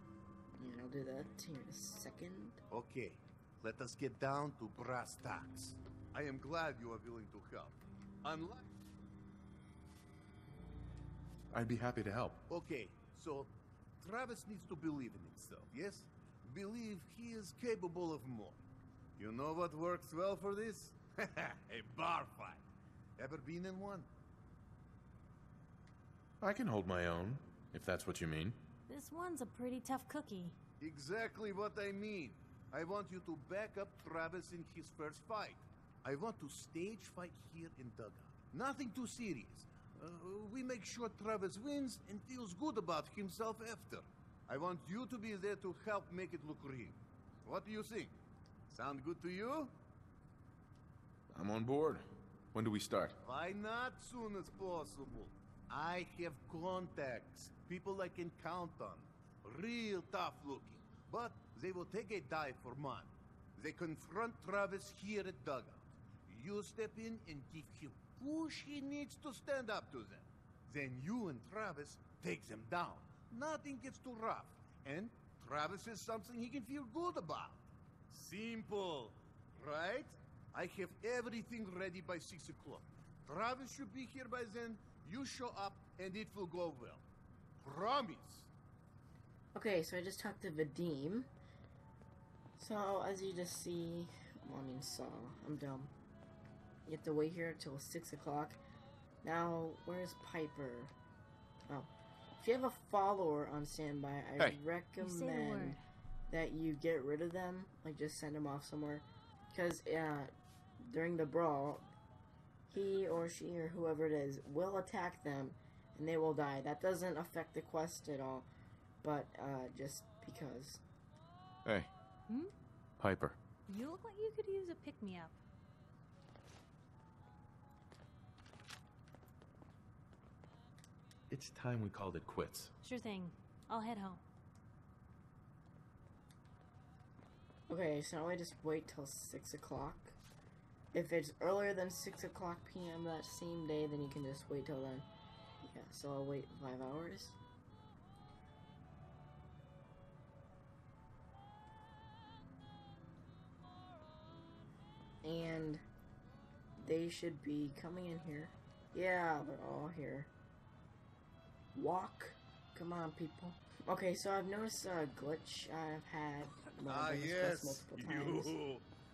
And I'll do that here in a second. Okay, let us get down to brass tacks. I am glad you are willing to help. Unlike I'd be happy to help. Okay, so Travis needs to believe in himself, yes? Believe he is capable of more. You know what works well for this? a bar fight. Ever been in one? I can hold my own, if that's what you mean. This one's a pretty tough cookie. Exactly what I mean. I want you to back up Travis in his first fight. I want to stage fight here in Dugout. Nothing too serious. Uh, we make sure Travis wins and feels good about himself after. I want you to be there to help make it look real. What do you think? Sound good to you? I'm on board. When do we start? Why not soon as possible? I have contacts, people I can count on. Real tough looking, but they will take a dive for money. They confront Travis here at Dugout. You step in and give him push he needs to stand up to them. Then you and Travis take them down. Nothing gets too rough. And Travis is something he can feel good about. Simple, right? I have everything ready by 6 o'clock. Travis should be here by then. You show up and it will go well. Promise. Okay, so I just talked to Vadim. So, as you just see, well, I mean, saw, I'm dumb. You have to wait here until 6 o'clock. Now, where's Piper? Oh. If you have a follower on standby, I Hey. recommend word. that you get rid of them. Like, just send them off somewhere. Because, uh, during the brawl, he or she or whoever it is will attack them and they will die. That doesn't affect the quest at all, but uh, just because. Hey. Hmm? Piper. You look like you could use a pick me up. It's time we called it quits. Sure thing. I'll head home. Okay, so now I just wait till 6 o'clock. If it's earlier than 6 o'clock p.m. that same day, then you can just wait till then. Yeah, so I'll wait 5 hours. And they should be coming in here. Yeah, they're all here. Walk. Come on, people. Okay, so I've noticed a glitch I've had. Ah, yes. multiple times. You.